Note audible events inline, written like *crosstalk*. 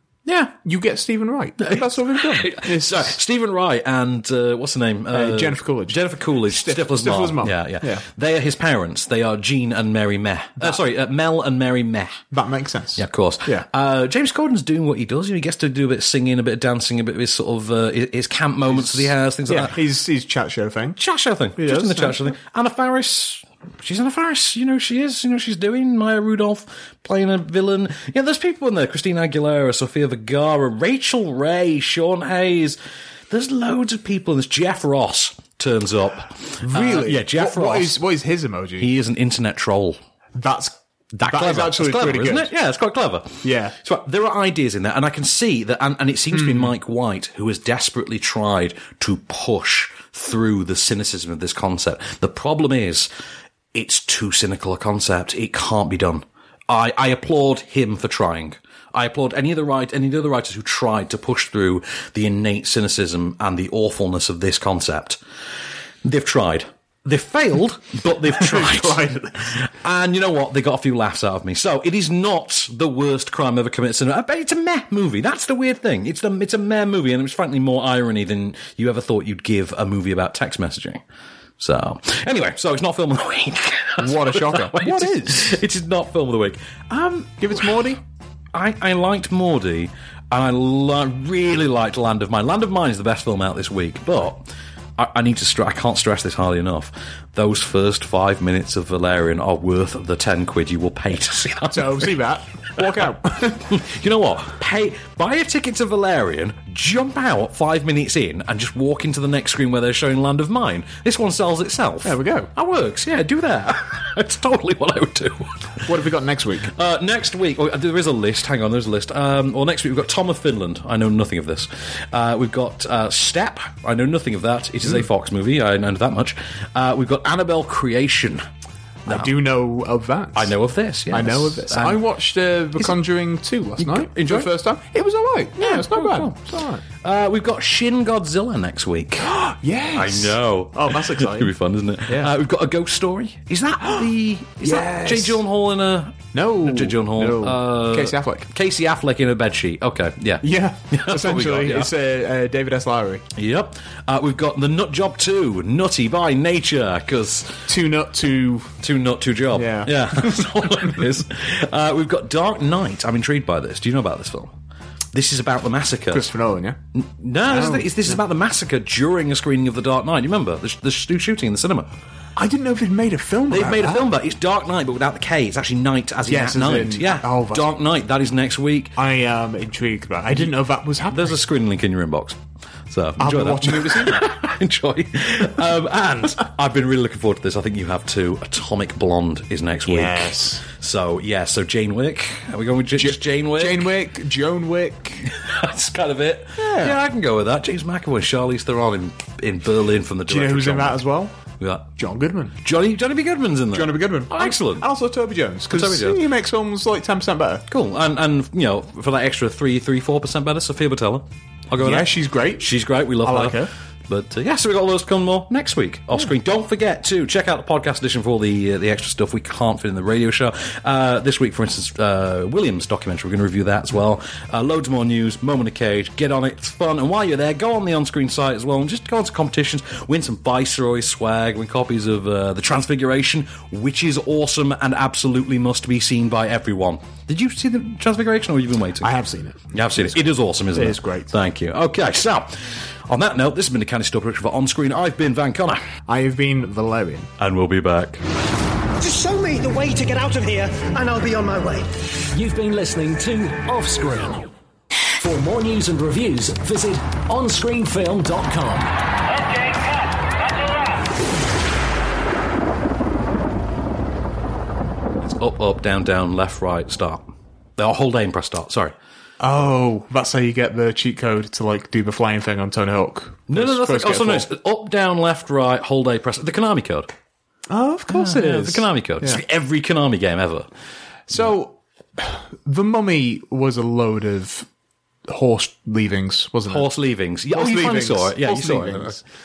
yeah. you get Stephen Wright. That's what *laughs* we've done. It's- Sorry, Stephen Wright and uh, what's her name? Uh, Jennifer Coolidge. Jennifer Coolidge. Stif- Stifler's, Stifler's mom. mum. Yeah, yeah, Yeah. They are his parents. They are Gene and Mary Meh. Uh, sorry, uh, Mel and Mary Meh. that makes sense. Yeah, of course. Yeah. Uh, James Corden's doing what he does. You know, he gets to do a bit of singing, a bit of dancing, a bit of his sort of uh, his, his camp moments that he has, things yeah. like that. His his chat show thing. Chat show thing. Yes, just in the chat yes. show thing. Anna Faris. She's Anna Faris. You know she is. You know she's doing. Maya Rudolph playing a villain. Yeah, there's people in there. Christina Aguilera, Sofia Vergara, Rachel Ray, Sean Hayes. There's loads of people in this. Jeff Ross turns up. Really? Uh, yeah, Jeff What- Ross. What is what is his emoji? he is an internet troll. that's That, that clever. is actually It's clever, pretty isn't good. it? Yeah, it's quite clever. Yeah. Hmm. So there are ideas in there, and I can see that, and, and it seems to be Mike White who has desperately tried to push through the cynicism of this concept. The problem is, it's too cynical a concept. It can't be done. I, I applaud him for trying. I applaud any of the right, any of the other writers who tried to push through the innate cynicism and the awfulness of this concept They've tried. They've failed, *laughs* but they've tried. and you know what? They got a few laughs out of me. So it is not the worst crime ever committed. So I bet it's a meh movie. That's the weird thing. It's the it's a meh movie, and it was frankly more irony than you ever thought you'd give a movie about text messaging. So anyway, so it's not film of the week. *laughs* What a shocker. What is? *laughs* It is not film of the week. Um, give us Morty. I, I liked Morty, and I li- really liked Land of Mine. Land of Mine is the best film out this week, but I, I need to str- I can't stress this highly enough. Those first five minutes of Valerian are worth the ten quid you will pay to see that. So see that. Walk out. *laughs* you know what? Pay, buy a ticket to Valerian, jump out five minutes in, and just walk into the next screen where they're showing Land of Mine. This one sells itself. There we go. That works. Yeah, do that. *laughs* it's totally what I would do. What have we got next week? Uh, next week, oh, there is a list. Hang on, there's a list. Um, well, next week we've got Tom of Finland. I know nothing of this. Uh, we've got uh, Step. I know nothing of that. It is Mm. a Fox movie. I know that much. Uh, we've got Annabelle Creation. I do know of that. I know of this. Yes. Um, I know of this. And- I watched uh, The Conjuring 2 last night. enjoy Enjoyed the first time. It was alright. Yeah, it's not cool, bad. cool. It's alright. Uh, we've got Shin Godzilla next *gasps* week. Ah, Yes. know. Oh, *laughs* *laughs* that's It's gonna be exciting. fun, isn't it? Yeah. Uh, we've got a ghost story. Is *gasps* that the? Is that Yes. Jay Gyllenhaal in a? No. Jay Gyllenhaal. No. Uh, Casey Affleck. Casey Affleck in a bedsheet. Okay, yeah, *laughs* Yeah. That's what we got, Essentially, yeah. it's uh, uh, David S. Lowry. Yep. Uh, we've got the Nut Job 2, Nutty by Nature, because Two nut, two. two nut, two job. Yeah. Yeah, *laughs* that's all it is. Uh, we've got Dark Knight. I'm intrigued by this. Do you know about this film? This is about the massacre. Christopher Nolan, yeah? No, this, is the- this is about the massacre during a screening of The Dark Knight. You remember? The, sh- the sh- shooting in the cinema. I didn't know if they'd made a film They've about made a that. film, but it's Dark Knight, but without the K. It's actually Night as in Yes, at as night. in- yeah. Oh, that's- Dark Knight, that is next week. I am intrigued about it. I didn't know that was happening. There's a screen link in your inbox. So I'll enjoy be that. watching it this evening. *laughs* enjoy. Um, and I've been really looking forward to this. I think you have too. Atomic Blonde is next week. Yes. So yeah. So Jane Wick. Are we going with J- just Jane Wick? Jane Wick, Joan *laughs* Wick. *laughs* That's kind of it. Yeah. I can go with that. James McAvoy, Charlize Theron in in Berlin from the. Do you know director who's in John- that as well? Yeah. John Goodman. Johnny Johnny B Goodman's in there. Johnny B. Goodman. Oh, excellent. And also Toby Jones, Toby because Jones. he makes films like 10% better. Cool. And and you know for that extra three three four percent better, Sophia Botella. I'll go with Yeah, that. she's great. She's great. We love I like her. her. But uh, yeah, so we got loads to come more next week off screen. Don't forget to check out the podcast edition for all the uh, the extra stuff we can't fit in the radio show. Uh, this week, for instance, uh, Williams documentary. We're going to review that as well. Uh, loads more news. Moment of Cage. Get on it. It's fun. And while you're there, go on the on screen site as well and just go on to competitions. Win some Viceroy swag. Win copies of uh, the Transfiguration, which is awesome and absolutely must be seen by everyone. Did you see the Transfiguration, or have you been waiting? I have seen it. Yeah, I've seen it. It is awesome, isn't it? It is great. Thank you. Okay, so on that note, this has been the Candy Store production for On Screen. I've been Van Connor, I have been Valerian. and we'll be back. Just show me the way to get out of here, and I'll be on my way. You've been listening to Offscreen. For more news and reviews, visit onscreenfilm.com. It's up, up, down, down, left, right, start. No, hold aim, press start. Sorry. Oh, that's how you get the cheat code to like do the flying thing on Tony Hawk. No, no, First- no. that's- first get Also, no. a It's fall. up, down, left, right, hold A, press. The Konami code. Oh, of course it Yeah, is. the Konami code. It's Yeah. like every Konami game ever. So, *sighs* the mummy was a load of horse leavings, wasn't it? Horse leavings. Yeah, oh, Horse you finally leavings. saw it. Yeah, Horse you saw leavings. it.